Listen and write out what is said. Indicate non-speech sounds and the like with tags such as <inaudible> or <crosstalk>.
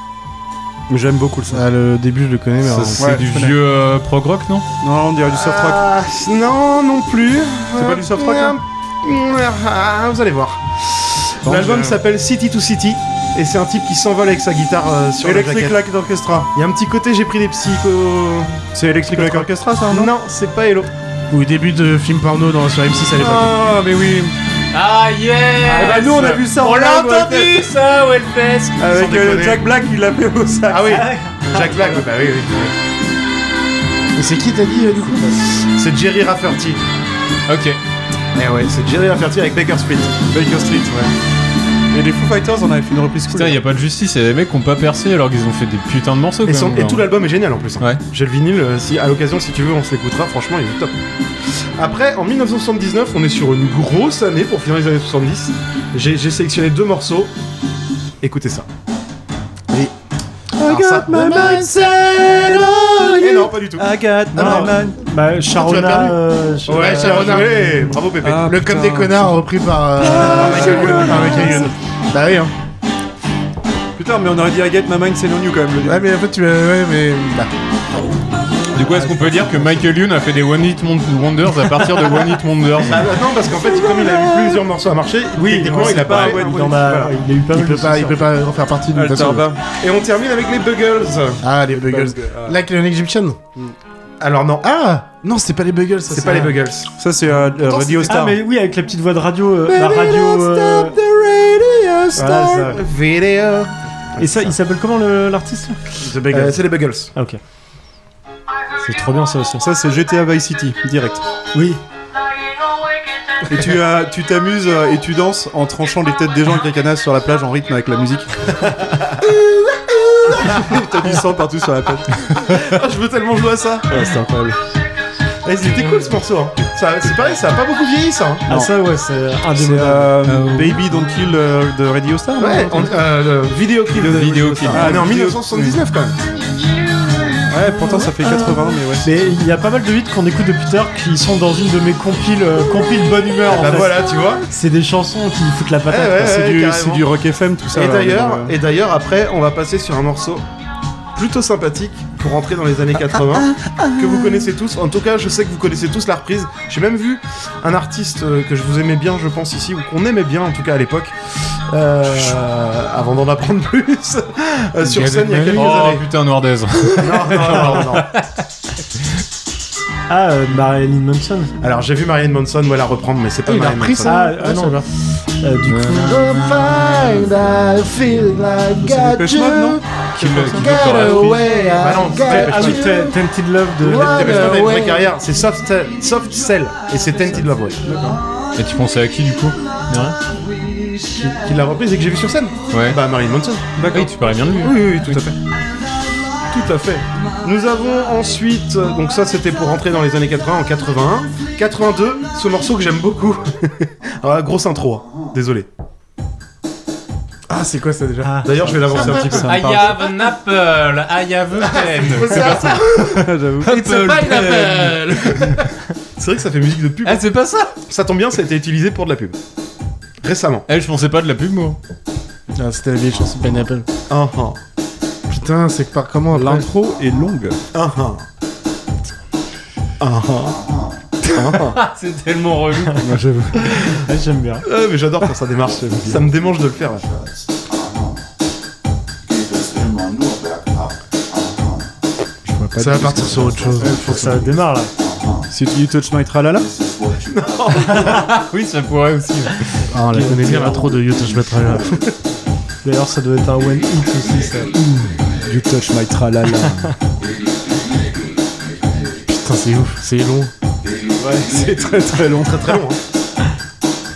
Mais J'aime beaucoup le son. Ah, le début, je le connais, mais Ça, alors- C'est ouais, du je connais. vieux euh, prog rock, non Non, on dirait du soft rock. Ah, non, non plus. C'est pas du soft rock, hein Ah, Vous allez voir. Bon, L'album je- s'appelle City to City et c'est un type qui s'envole avec sa guitare euh, sur la Electric jaquette. Light Orchestra. Il y a un petit côté, j'ai pris des psychos. C'est Electric Light Orchestra ça, non Non, c'est pas Hello. Ou début de film porno dans, sur M6 à l'époque. Ah, mais oui. Ah yeah Eh ben, nous on a vu ça en live, ouais. ça, Wellfest Avec Sans euh, déconner. Jack Black, il l'a fait au sac. Ah oui, Jack Black, bah oui, oui. Mais c'est qui t'as dit euh, du coup C'est Jerry Rafferty. Ok. Eh ouais, c'est Jerry Rafferty avec Baker Street. Baker Street, ouais. Et les Foo Fighters, on avait fait une reprise cool. Putain, y a pas de justice, y'a des mecs qui ont pas percé alors qu'ils ont fait des putains de morceaux Et, quand son- même. et genre. tout l'album est génial en plus. hein. Ouais. J'ai le vinyle, euh, si, à l'occasion, si tu veux, on se l'écoutera, franchement, il est top. Après, en 1979, on est sur une grosse année pour finir les années 70. J'ai j'ai sélectionné deux morceaux. Écoutez ça. I Alors ça- got my mind set on Eh you. non, pas du tout. I got Ah, my mind. Bah, Sharona. perdu. euh, Sharona- Ouais, Sharon Harvey, Eh, bravo Pépé. Ah, Le comme putain. des connards repris par. euh, Michael Youn. par Michael Youn. Bah oui, hein. Putain, mais on aurait dit I got my mind set on you quand même. Le Ouais, mais en fait, tu. euh, Ouais, mais. bah, Du coup, est-ce qu'on peut dire que Michael Youn a fait des One Hit Mon- Wonders à partir de One Hit Wonders Bah, bah, non, parce qu'en fait, comme il a eu plusieurs morceaux à marcher, techniquement, il a pas. ouais, Il, en a, voilà. il a eu pas Il mal de peut pas, il peut succès. pas en faire partie d'une façon. Altarba. Et on termine avec les Buggles. Ah, les Buggles. Euh, Like an Egyptian Alors non, Ah Non, c'est pas les Buggles, ça. c'est pas les Buggles. Ça, c'est euh, euh, Radio Ah, Star. mais oui, avec la petite voix de radio. euh, la radio. euh, Ah, voilà, ça. Video. euh, Et ça, il s'appelle comment le- l'artiste là The Buggles. Euh, c'est les Buggles. Ah, ok. C'est trop bien ça aussi. Ça, c'est GTA Vice City, direct. Oui. Et tu euh, tu t'amuses euh, et tu danses en tranchant les têtes des gens avec les canasses sur la plage en rythme avec la musique. <laughs> T'as du sang partout sur la plage. Ah, je veux tellement jouer à ça. Ouais, c'était incroyable. Eh, c'était cool ce morceau. hein. Ça- C'est pareil, ça a pas beaucoup vieilli ça. hein. Ah, Non. ça, ouais, c'est un des C'est euh, Baby Don't Kill euh, de Radio Star non Ouais, on- euh, le vidéo clip. Le de- vidéo clip. Ah, on est en 1979 quand même. Ouais, pourtant ça fait 80, mais ouais. Mais il y a pas mal de hits qu'on écoute depuis tard qui sont dans une de mes compiles, euh, compiles bonne humeur. en Bah fait. voilà, tu vois. C'est des chansons qui foutent la patate. Eh ouais, quoi. ouais. C'est du, carrément. c'est du rock FM, tout ça. Et là, d'ailleurs, on est dans le- et d'ailleurs, après, on va passer sur un morceau plutôt sympathique pour rentrer dans les années 80 que vous connaissez tous. En tout cas, je sais que vous connaissez tous la reprise. J'ai même vu un artiste euh, que je vous aimais bien, je pense ici, ou qu'on aimait bien en tout cas à l'époque, euh, avant d'en apprendre plus <laughs> euh, sur scène il y a quelques Oh années. putain, <laughs> Noirdaise. Non, non, non, non. Ah, euh, Marilyn Manson. Alors j'ai vu Marianne Manson, moi la reprendre, mais c'est pas Marianne Manson. Ah, ah, non, Euh, du coup, C'est Dépêche Mode, non Qui me qui me fera la frise. Bah non, c'est pas- ah oui, Te- Tempted Love de. Ah, Dépêche Mode a une vraie carrière, c'est Soft, Cell- soft Cell et c'est Tented Love Way. Et tu pensais à qui du coup De rien Qui, qui l'a reprise et que j'ai vu sur scène Ouais. Ah Bah Marilyn Manson. Oui, tu parlais bien de lui. Oui, oui, tout à fait. Tout à fait. Nous avons ensuite, euh, donc ça c'était pour rentrer dans les années 80, en 81, 82, ce morceau que j'aime beaucoup. <laughs> Alors la grosse intro, hein. désolé. Ah, c'est quoi ça déjà D'ailleurs je vais l'avancer un petit peu. I have an apple, I have Ah, a pen. J'avoue. C'est vrai que ça fait musique de pub. Ah, c'est pas ça Ça tombe bien, ça a été utilisé pour de la pub. Récemment. Eh, je pensais pas de la pub, moi. Ah, C'était la vieille chanson de Pineapple. Ah ah, Putain, c'est que par comment après L'intro est longue. ah ah. Ah ah. C'est tellement relou. Ah, J'aime bien. Ah, mais j'adore quand ça démarre. ça me démange de le faire. là. Ça va partir sur autre chose. Faut que ça démarre là. C'est You Touch My Tralala oui, ça pourrait aussi. ouais. Ah, on la connaît bien l'intro de Youth, je mettrai là. D'ailleurs, ça doit être un one hit aussi. Ça. You Touch My <laughs> Tralala. Putain, c'est ouf, c'est long. ouais, c'est très très long. Très très long. Ah.